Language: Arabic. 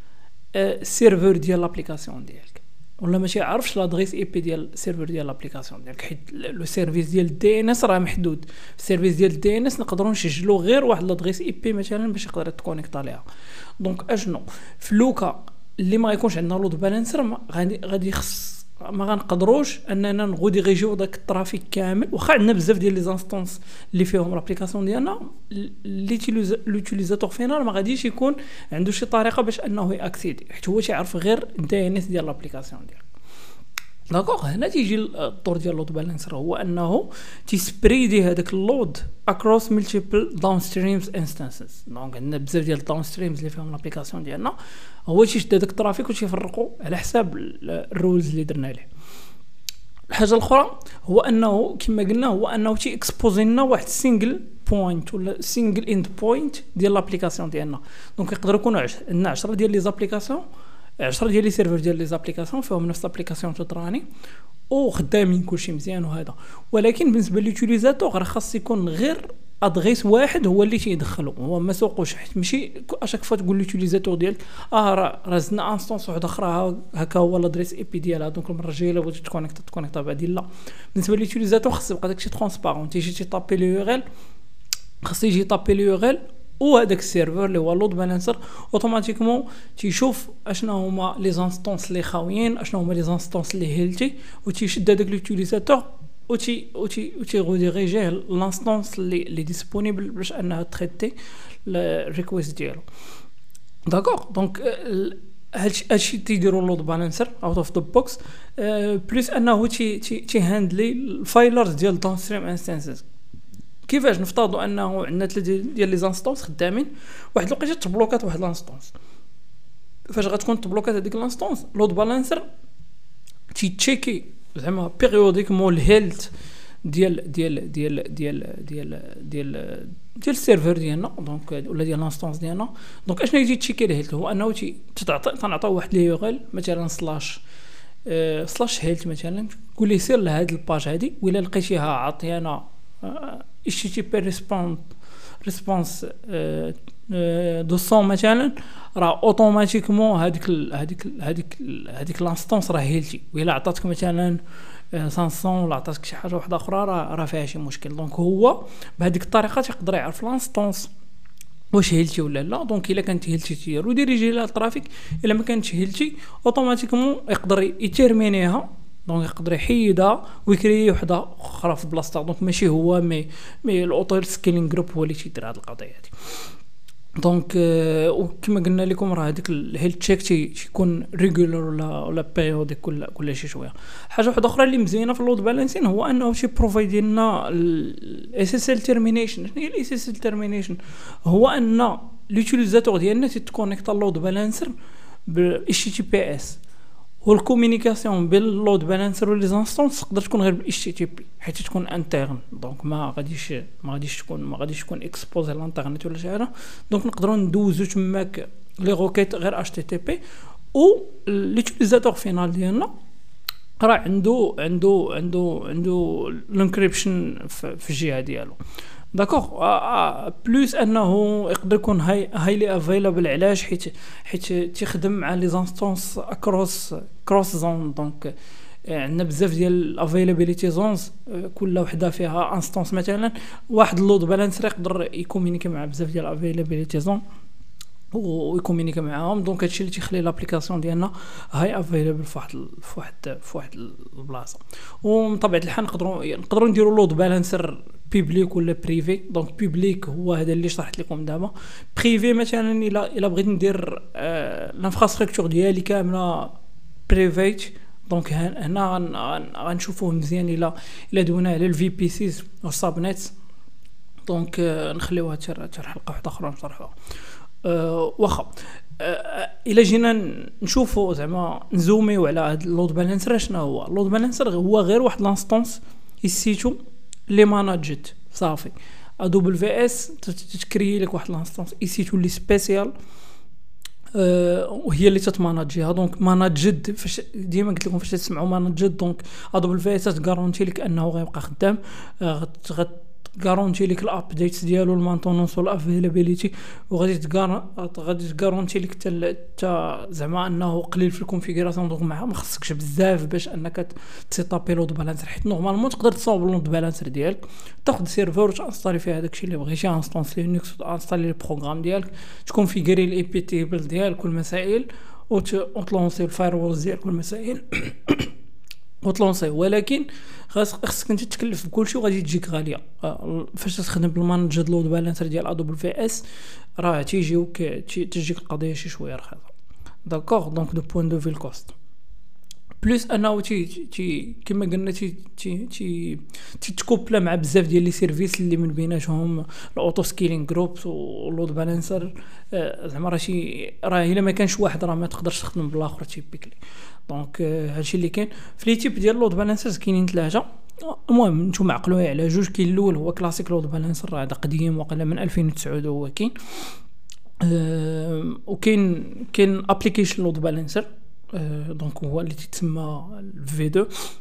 السيرفر ديال لابليكاسيون ديالك ولا ماشي عارفش لادريس إي بي ديال السيرفر ديال لابليكاسيون. ديالك حيت لو سيرفيس ديال الدي إن إس راه محدود. السيرفيس ديال الدي إن إس نقدروا نسجلوا غير واحد لادريس إي بي مثلا باش يقدر تكونيكت عليها. دونك أشنو؟ في لوكا اللي ما يكونش عندنا لود بالانسر غادي غادي خص ما غنقدروش اننا نغوديريجيو داك الترافيك كامل واخا عندنا بزاف ديال لي زانستونس اللي فيهم لابليكاسيون ديالنا لوتيليزاتور فينال ما غاديش يكون عنده شي طريقة باش انه ياكسيدي حيت هو تيعرف غير الدي ان اس ديال لابليكاسيون ديالو. داكوغ هنا تيجي الدور ديال اللود بالانسر هو أنه تيسبريدي هذاك اللود اكروس ملتيبل داون ستريمز انستانسز دونك عندنا بزاف ديال الداون ستريمز اللي فيهم لابليكاسيون ديالنا. هو تيشد هذاك الترافيك وتيفرقو على حساب الرولز اللي درنا ليه الحاجة الأخرى هو أنه كما قلنا هو أنه تي اكسبوزي لنا واحد سينجل بوينت ولا سينجل اند بوينت ديال لابليكاسيون ديالنا. دونك يقدر يكونوا عندنا 10 ديال لي زابليكاسيون 10 ديال لي سيرفر ديال لي زابليكاسيون فيهم نفس لابليكاسيون تطراني وخدامين كلشي مزيان وهذا. ولكن بالنسبة لليوتيليزاتور راه خاص يكون غير ادريس واحد هو اللي تيدخلو. هو ما سوقوش حيت ماشي أشاك فوا تقول ليوتيليزاتور ديالك آه راه زدنا انستونس واحد أخرى هكا هو لادريس اي بي ديالها دونك المره الجايه الا بغيتي تكونيكت تكونيكت بعدين لا بالنسبة لليوتيليزاتور خاص يبقى داكشي ترونسبارون تيجي تيطابي لو يو إل خاص يجي يطابي لو يو إل وهذاك السيرفر اللي هو لود بالانسر اوتوماتيكمون تيشوف اشنا هما لي زانستونس اللي خاويين اشنا هما لي زانستونس اللي هيلتي وتيشد هذاك لوتيليزاتور وتي وتي وتي غوديريجيه لانستونس اللي اللي ديسپونيبل باش انها تريتي الريكويست ديالو داكوغ دونك هادشي تيديرو لود بالانسر اوت اوف ذا بوكس بليس انه تي تي تي هاندلي الفايلرز ديال داون ستريم انستانسز كيفاش نفترضوا انه عندنا ثلاثة ديال لي زانستونس خدامين؟ واحد الوقيته تبلوكات واحد لانستونس. فاش غتكون تبلوكات هذيك لانستونس لود بالانسر تيتشيكي زعما بيريوديكمون الهيلث ديال ديال ديال ديال ديال ديال ديال السيرفر ديالنا دونك ولا ديال لانستونس ديالنا. دونك اشنو يجي تشيكي الهيلث هو انه تتعطي تنعطيو واحد لي يوغل مثلا سلاش سلاش هيلث مثلا تقول لي سير لهاد الباج هادي ولا لقيتيها عطيانا اتش تي بي ريسبونس ريسبونس دو سون مثلا راه اوتوماتيكمون هذيك هذيك هذيك هذيك لانستونس راه هيلتي ولا عطاتك مثلا 500 ولا عطاتك شي حاجة واحدة أخرى راه راه فيها شي مشكل دونك هو بهذيك الطريقة تيقدر يعرف لانستونس واش هيلتي ولا لا دونك الا كانت هيلتي تيدير وديريجي لها الترافيك الا ما كانتش هيلتي اوتوماتيكمون يقدر يتيرمينيها دونك يقدر يحيدها ويكري وحده أخرى في بلاصتها. دونك ماشي هو مي مي الاوتو سكيلينغ جروب هو اللي تيدير هاد القضية هادي. دونك وكما قلنا لكم راه هذيك الهيلث تشيك تيكون ريغولار ولا ولا بيريوديك كل كل شي شوية. حاجة واحدة أخرى اللي مزيانة في اللود بالانسين هو أنه تي بروفايدي لنا الاس اس ال تيرمينيشن شنو هي الاس اس ال تيرمينيشن هو أن لوتيليزاتور ديالنا تيتكونيكت اللود بالانسر ب اتش تي بي اس والكومينيكاسيون بين اللود بالانسر ولي زانستونس تقدر تكون غير بالاتش تي بي حيت تكون انترن دونك ما غاديش ما غاديش تكون ما غاديش تكون اكسبوزي للانترنت ولا شي حاجة. دونك نقدروا ندوزو تماك لي روكيت غير اتش تي تي بي و ليوتيليزاتور فينال ديالنا راه عنده عنده عنده عنده الانكريبشن في الجهة ديالو. داكوغ بلوس أنه يقدر يكون هاي هايلي افيلابل علاش؟ حيت حيت تيخدم مع لي زانستونس اكروس كروس زون دونك عندنا بزاف ديال الافيلابيليتي زونز كل وحدة فيها انستونس مثلا. واحد اللود بالانسر يقدر يكومينيكي مع بزاف ديال الافيلابيليتي زون ويكومينيكي معاهم. دونك هادشي اللي تيخلي لابليكاسيون ديالنا هاي افيلابل في واحد في واحد في واحد البلاصة. ومن طبيعة الحال نقدروا نقدروا نديروا لود بالانسر بيبليك ولا بريفي دونك بيبليك هو هذا اللي شرحت لكم دابا. بريفي مثلا الا إلا بغيت ندير آه لانفراستركتور ديالي كاملة بريفيت دونك هنا غنشوفوه مزيان الا إلا دونا على الفي بي سيز والساب نيت دونك آه نخليوها حتى حلقة واحدة أخرى نشرحوها أه واخا. أه إلا جينا نشوفوا زعما نزوميو على هاد اللود بالانسر شنو هو؟ اللود بالانسر هو غير واحد لانستونس يسيتو لي ماناجيت صافي. ادوبل في إس تتكري لك واحد لانستونس ايسيتو لي سبيسيال أه وهي اللي تتماناجيها. دونك ماناجد فاش ديما قلت لكم فاش تسمعوا ماناجد دونك ادوبل في إس تغارونتي لك أنه غيبقى خدام أه تغارونتي ليك الابديتس ديالو المانتونونس والافيلابيليتي وغادي تغار غادي تغارونتي ليك حتى زعما أنه قليل في الكونفيغوراسيون دونك ما خصكش بزاف باش أنك تسيطابي لود بالانسر حيت نورمالمون تقدر تصاوب لود بالانسر ديالك تاخذ سيرفر وتانستالي فيه هذاك الشيء اللي بغيتي انستونس لينكس وتانستالي البروغرام ديالك تكونفيغوري الاي بي تيبل ديالك والمسائل وتلونسي الفاير ديالك والمسائل. وتلونسي. ولكن خاصك أنت تكلف بكلشي وغادي تجيك غالية. آه، فاش تخدم بالمانجر لود بالانسر ديال ادوب في اس راه تيجيوك تجيك القضية شي شوية رخيصة. داكوغ دونك دو بوين دو في الكوست بلوس أنه تي تي كما قلنا تي تي تي تيتكوبلا مع بزاف ديال لي سيرفيس اللي من بيناتهم الاوتو سكيلينغ جروبس واللود بالانسر. زعما راه شي راه إلا ما كانش واحد راه ما تقدرش تخدم بالآخر تيبيكلي دونك هادشي اللي كاين. في لي تيب ديال لود بالانسرز كاينين ثلاثة المهم نتوما عقلوها على جوج كاين الأول هو كلاسيك لود بالانسر هذا قديم وقيلا من 2009 هو كاين. أه وكاين كاين ابليكيشن لود بالانسر دونك هو اللي تسمى في 2